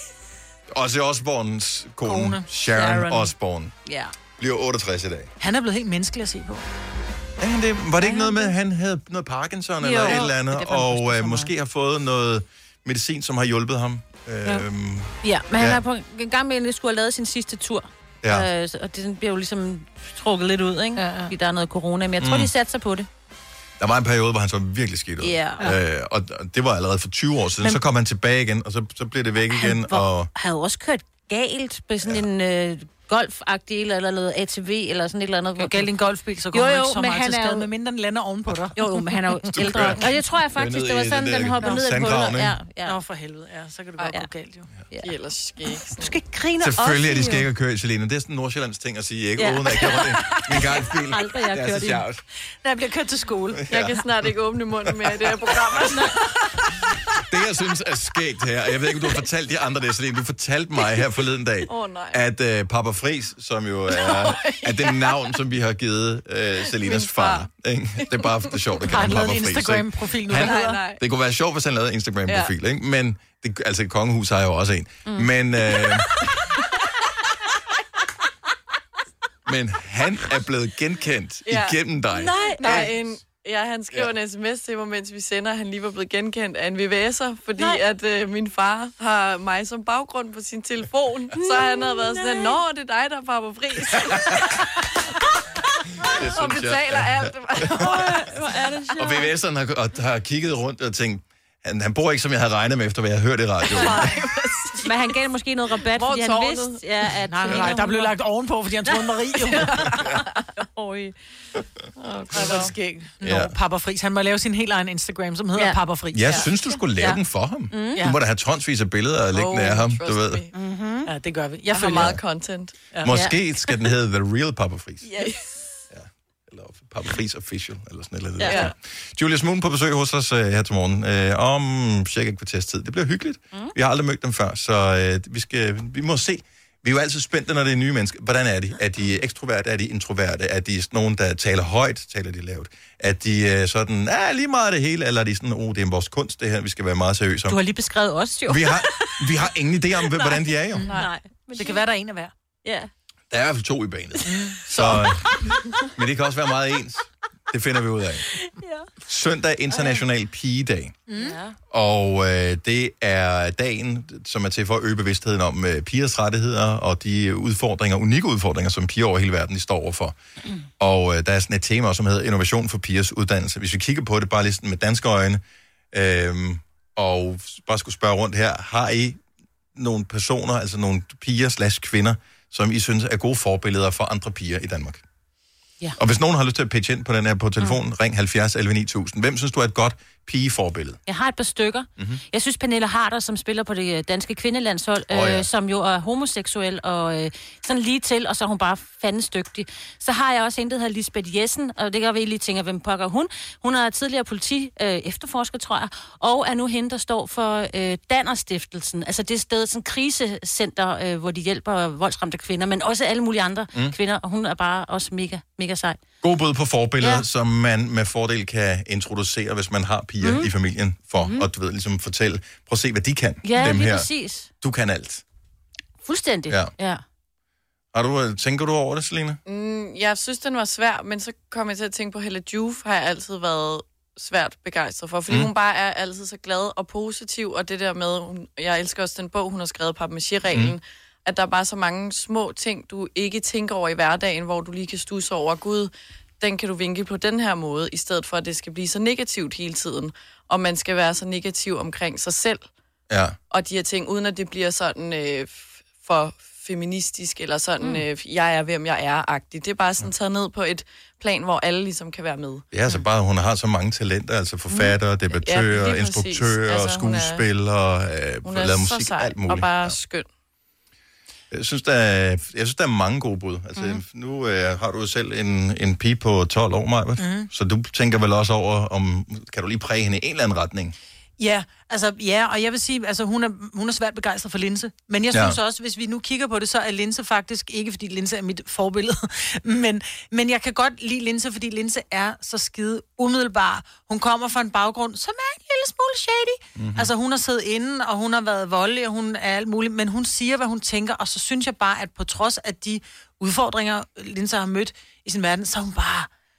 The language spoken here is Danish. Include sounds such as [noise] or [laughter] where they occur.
Og så Osborns kone, Kone. Sharon, Sharon Sharon. Osborn, Ja. bliver 68 i dag. Han er blevet helt menneskelig at se på. Er han det? Var det ikke noget med, at han havde noget Parkinson eller Jo. et eller andet, Det er derfor, han og øh, måske har fået noget medicin, som har hjulpet ham? Ja. Øhm, Ja, men han Ja. har på en gang med, at han skulle have lavet sin sidste tur. Ja. Øh, så- og det sådan bliver jo ligesom trukket lidt ud, ikke? Ja, ja. Fordi der er noget corona, men jeg tror, Mm. mm. de satte sig på det. Der var en periode, hvor han så virkelig skidt ud. Ja. Øh, og og det var allerede for 20 år siden. Men... Men- Så kom han tilbage igen, og så, så blev det væk igen. Hvor Og... havde jo også kørt galt på sådan ja. en øh, golfagtig eller, eller noget ATV eller sådan et eller andet. Hvor... galt i en golfbil, så jo, kommer jo, man ikke så men meget han til er skade, jo- med mindre den lander ovenpå dig. Jo, jo, men han er jo [laughs] Du ældre. kører- Og jeg tror jeg faktisk, kører det var ned i øh, sådan, den den der hopper ned i sandgraven, hullet. ikke? Ja, ja. Nå, for helvede, ja. Så kan du godt gå galt, jo. Ja. De er ellers skægt. Du skal ikke grine Selvfølgelig er også, de jo. skal ikke at køre i Selena. Det er sådan en Nordsjællands ting at sige, ikke? Ja. Ja. Uden at jeg gjorde det. Min gang bil. Aldrig, jeg det har er kørt så i. sjovt. Jeg bliver kørt til [laughs] skole. Ja. Jeg kan snart ikke åbne munden mere i det her program. Det, jeg synes er skægt her, og jeg ved ikke, om du har fortalt de andre det, Selena. Du fortalte mig her forleden dag, [laughs] Åh, nej. at øh, Papa Fris, som jo er, Nå, er det navn, som vi har givet øh, Selinas far. ikke? Det er bare for sjovt [laughs] at Har kalde han ham lavet Papa en Fris. ikke? Instagram-profil nu, der Han- hedder? Det kunne være sjovt, hvis han lavede en Instagram-profil, ikke? Men, det, altså, Kongehus har jo også en. Mm. [laughs] Men, øh, men han er blevet genkendt ja. igennem dig. Nej, nej. En, ja, han skriver ja. en sms til mig, mens vi sender, at han lige var blevet genkendt af en VVS'er, fordi nej. at øh, min far har mig som baggrund på sin telefon. så han havde været sådan, nå, det er dig, der er Papa Friis. [laughs] Det og synes jeg. betaler [laughs] alt. Hvor er det Og VVS'eren har, og, har kigget rundt og tænkt, han, han bor ikke, som jeg havde regnet med, efter hvad jeg hørte i radioen. Men han gav måske noget rabat, Hvor fordi han tårnet? vidste, ja, at... Nej, nej, nej, der blev lagt ovenpå, fordi han troede Marie. [laughs] Jo. Oj. Ej, hvor skægt. Nå, Ja. Papa Friis. Han må lave sin helt egen Instagram, som hedder ja. Papa Friis. Jeg synes, du skulle lave den for ham. Mm. Du må da have tonsvis af billeder og liggende af ham, du ved. Mm-hmm. Ja, det gør vi. Jeg Jeg har følger meget content. Ja. Måske skal den hedde The Real Papa Fris. Yes. Papa Fris Official, eller sådan et eller andet. Ja. Ja. Julius Moon på besøg hos os uh, her til morgen uh, om cirka et kvarters tid. Det bliver hyggeligt. Mm. øh, Vi har aldrig mødt dem før, så uh, vi, skal, vi må se. Vi er jo altid spændte, når det er nye mennesker. Hvordan er de? Er de ekstroverte? Er de introverte? Er de sådan nogen, der taler højt? Taler de lavt? Er de øh, sådan, ja, lige meget af det hele? Eller er de sådan, oh, det er vores kunst, det her, vi skal være meget seriøse om? Du har lige beskrevet os jo. Vi har, vi har ingen idé [laughs] om, hvem- hvordan de er jo. Nej. Men det kan være, der er en af hver. Ja. Der er i hvert fald to i banet. Så, øh. [laughs] men det kan også være meget ens. Det finder vi ud af. Søndag er International Pigedag. Ja. Og øh, det er dagen, som er til for at øge bevidstheden om øh, pigers rettigheder og de udfordringer, unikke udfordringer, som piger over hele verden de står overfor. Mm. Og øh, der er sådan et tema, også, som hedder innovation for pigers uddannelse. Hvis vi kigger på det bare lige sådan med danske øjne, øh, og bare skulle spørge rundt her, har I nogle personer, altså nogle piger slash kvinder, som I synes er gode forbilleder for andre piger i Danmark? Ja. Og hvis nogen har lyst til at pitche ind på den her på telefonen, mm. ring 70 11 9000. Hvem synes du er et godt pigeforbillede? Jeg har et par stykker. Mm-hmm. Jeg synes, Pernille Harder, som spiller på det øh, danske kvindelandshold, Mhm. Åh, oh, ja. ja. øh, som jo er homoseksuel og øh, sådan lige til, og så er hun bare fandens dygtig. Så har jeg også en, der hedder Lisbeth Jessen, og det kan vi lige tænker, hvem pokker hun. Hun er tidligere politi øh, efterforsker, tror jeg, og er nu hende, der står for øh, Dannerstiftelsen. Altså det sted, sådan krisecenter, øh, hvor de hjælper voldsramte kvinder, men også alle mulige andre Mm. mm. kvinder, og hun er bare også mega, mega sej. God bud på forbilleder, ja. Ja. som man med fordel kan introducere, hvis man har piger Mhm. mm. i familien, for mm. at du ved, ligesom fortælle, prøv at se, hvad de kan, Ja, dem lige her. præcis. Du kan alt. Fuldstændig. Ja. ja. Har du, øh, tænker du over det, Selina? Mm, jeg synes, den var svær, men så kom jeg til at tænke på Hella Juf, har jeg altid været svært begejstret for, fordi Mm. mm. hun bare er altid så glad og positiv, og det der med, hun, jeg elsker også den bog, hun har skrevet, Papmaché-reglen, Mm. mm. at der er bare så mange små ting, du ikke tænker over i hverdagen, hvor du lige kan stusse over, gud, den kan du vinkle på den her måde, i stedet for, at det skal blive så negativt hele tiden, og man skal være så negativ omkring sig selv, Ja. og de her ting, uden at det bliver sådan øh, f- for feministisk, eller sådan, Mm. mm. øh, jeg er, hvem jeg er-agtigt. Det er bare sådan taget ned på et plan, hvor alle ligesom kan være med. Det er altså bare, hun har så mange talenter, altså forfatter, debattører, Mhm. Ja, ja, lige præcis. instruktører, altså, Altså, hun er- skuespillere, øh, Hun lavet er så musik, sej alt muligt. og bare ja. skøn. Jeg synes, der er, jeg synes, der er mange gode bud. Altså, Mhm. mm. Nu øh, har du jo selv en, en pige på 12 år, Maja, mm. Mhm. så du tænker vel også over, om kan du lige præge hende i en eller anden retning? Ja, altså, ja, og jeg vil sige, altså, hun er, hun er svært begejstret for Linse. Men jeg Ja. synes også, hvis vi nu kigger på det, så er Linse faktisk, ikke fordi Linse er mit forbillede, [laughs] men, men jeg kan godt lide Linse, fordi Linse er så skide umiddelbar. Hun kommer fra en baggrund, som er en lille smule shady. Mm-hmm. Altså, hun har siddet inde, og hun har været voldelig, og hun er alt muligt, men hun siger, hvad hun tænker, og så synes jeg bare, at på trods af de udfordringer, Linse har mødt i sin verden, så er hun bare